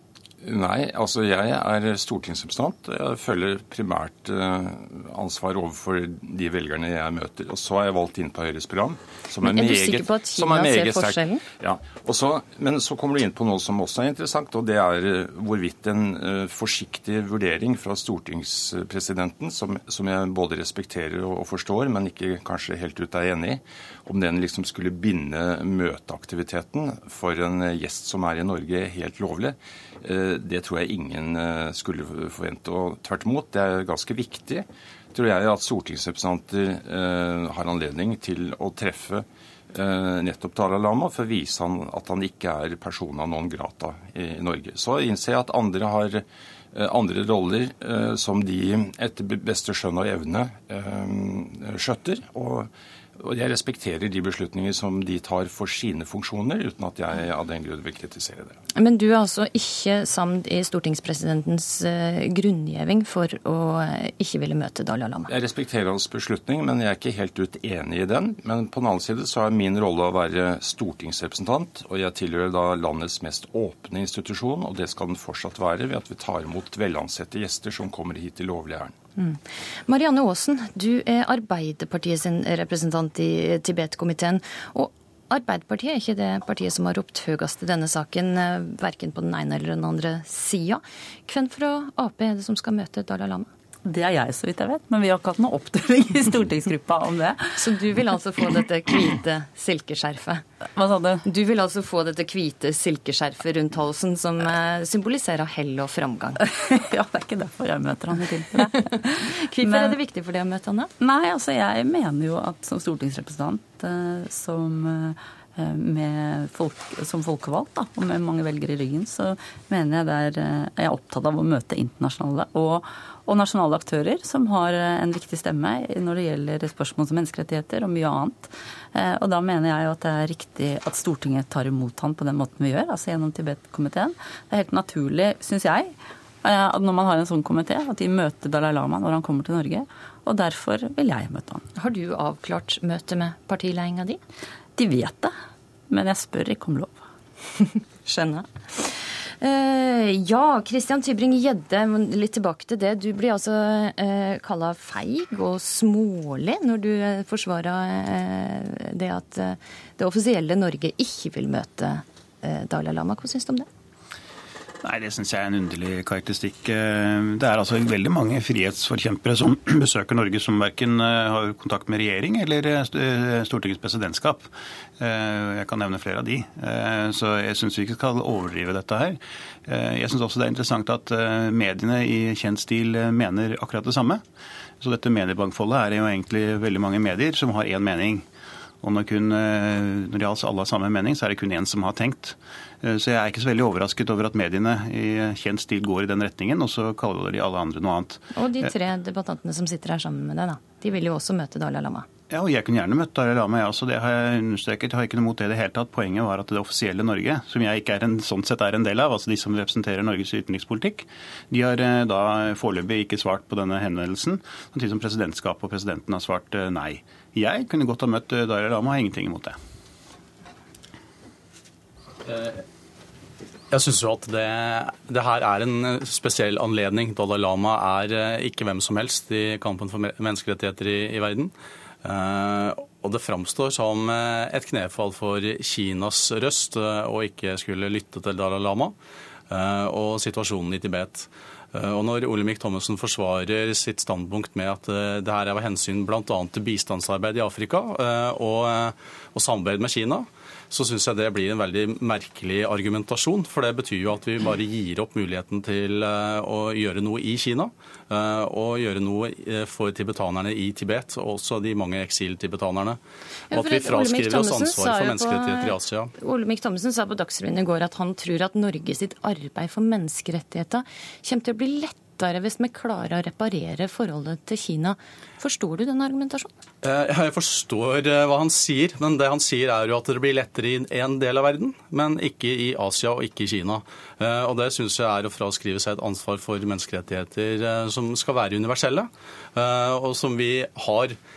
Nei, altså jeg er stortingsrepresentant. Jeg følger primært eh, ansvar overfor de velgerne jeg møter. Og så har jeg valgt inn på Høyres program. Som er, men er meget, du sikker på at Kina ser forskjellen? Ja. Så, men så kommer du inn på noe som også er interessant, og det er eh, hvorvidt en uh, forsiktig vurdering fra stortingspresidenten, som, som, jeg både respekterer og, og forstår, men ikke kanskje helt ut er enig i, om den liksom skulle binde møteaktiviteten for en gjest som er i Norge helt lovlig. Eh, det tror jeg ingen eh, skulle forvente. Og tvert imot, det er ganske viktig, tror jeg, at stortingsrepresentanter eh, har anledning til å treffe nettopp Dalai Lama for å vise han at han ikke er persona non grata i Norge. Så innser jeg at andre har andre roller som de etter beste skjønn og evne skjøtter. og og jeg respekterer de beslutninger som de tar for sine funksjoner, uten at jeg av den grunn vil kritisere det. Men du er altså ikke samd i stortingspresidentens uh, grunngjeving for å ikke ville møte Dalai Lama? Jeg respekterer hans beslutning, men jeg er ikke helt ut enig i den. Men på den annen side så er min rolle å være stortingsrepresentant, og jeg tilhører da landets mest åpne institusjon, og det skal den fortsatt være ved at vi tar imot velansette gjester som kommer hit i lovlig ærend. Mm. Marianne Aasen, du er Arbeiderpartiet sin representant i Tibet-komiteen. og Arbeiderpartiet er ikke det partiet som har ropt høyest i denne saken, eh, verken på den ene eller den andre sida. Hvem fra Ap er det som skal møte Dalai Lama? Det er jeg, så vidt jeg vet. Men vi har ikke hatt noe oppdeling i stortingsgruppa om det. Så du vil altså få dette hvite silkeskjerfet? Hva sa du? Du vil altså få dette hvite silkeskjerfet rundt halsen som eh, symboliserer hell og framgang? ja, det er ikke derfor jeg møter han i tilfelle. Hvorfor er det viktig for deg å møte han, da? Nei, altså jeg mener jo at som stortingsrepresentant, eh, som med folk, som folkevalgt da, og med mange velgere i ryggen, så mener jeg der er jeg opptatt av å møte internasjonale og og nasjonale aktører som har eh, en viktig stemme når det gjelder spørsmål som menneskerettigheter og mye annet. Eh, og da mener jeg jo at det er riktig at Stortinget tar imot han på den måten vi gjør, altså gjennom Tibet-komiteen. Det er helt naturlig, syns jeg, at når man har en sånn komité, at de møter Dalai Lama når han kommer til Norge. Og derfor vil jeg møte han. Har du avklart møtet med partiledelsen din? De vet det, men jeg spør ikke om lov. Skjønner. Eh, ja, Christian Tybring-Gjedde, litt tilbake til det. Du blir altså uh, kalla feig og smålig når du eh, forsvarer eh, det at eh, det offisielle Norge ikke vil møte eh, Dalai Lama. Hva syns du om det? Nei, Det syns jeg er en underlig karakteristikk. Eh, det er altså veldig mange frihetsforkjempere som besøker Norge som verken eh, har kontakt med regjering eller eh, Stortingets presidentskap. Jeg kan nevne flere av de. Så jeg syns vi ikke skal overdrive dette her. Jeg syns også det er interessant at mediene i kjent stil mener akkurat det samme. Så dette mediemangfoldet er jo egentlig veldig mange medier som har én mening. Og når, kun, når de alle har samme mening, så er det kun én som har tenkt. Eh, så jeg er ikke så veldig overrasket over at mediene i kjent stil går i den retningen, og så kaller de alle andre noe annet. Og de tre debattantene som sitter her sammen med deg, da. De vil jo også møte Dalai Lama. Ja, og jeg kunne gjerne møtt Dalai Lama, jeg også. Det har jeg understreket. Jeg har ikke noe mot det i det hele tatt. Poenget var at det offisielle Norge, som jeg ikke er en, sånn sett er en del av, altså de som representerer Norges utenrikspolitikk, de har eh, da foreløpig ikke svart på denne henvendelsen, samtidig som presidentskapet og presidenten har svart eh, nei. Jeg kunne godt ha møtt Dalai Lama, har ingenting imot det. Jeg syns jo at det, det, her er en spesiell anledning. Dalai Lama er eh, ikke hvem som helst i kampen for menneskerettigheter i, i verden. Og det framstår som eh, et knefall for Kinas røst å ikke skulle lytte til Dalai Lama og situasjonen i Tibet. Og når Olemic Thommessen forsvarer sitt standpunkt med at det her er av hensyn bl.a. til bistandsarbeid i Afrika og, og samarbeid med Kina, så syns jeg det blir en veldig merkelig argumentasjon. For det betyr jo at vi bare gir opp muligheten til eh, å gjøre noe i Kina. Eh, og gjøre noe eh, for tibetanerne i Tibet, og også de mange eksiltibetanerne. Og at vi fraskriver oss ansvar for menneskerettigheter i Asia. Olemic Thommessen sa på Dagsrevyen i går at han tror at Norge sitt arbeid for menneskerettigheter kommer til å bli lett lettere hvis vi klarer å reparere forholdet til Kina. Forstår du den argumentasjonen? Eh, jeg forstår eh, hva han sier, men det han sier er jo at det blir lettere i en del av verden, men ikke i Asia og ikke i Kina. Eh, og det syns jeg er å fraskrive seg et ansvar for menneskerettigheter som skal være universelle, og som vi har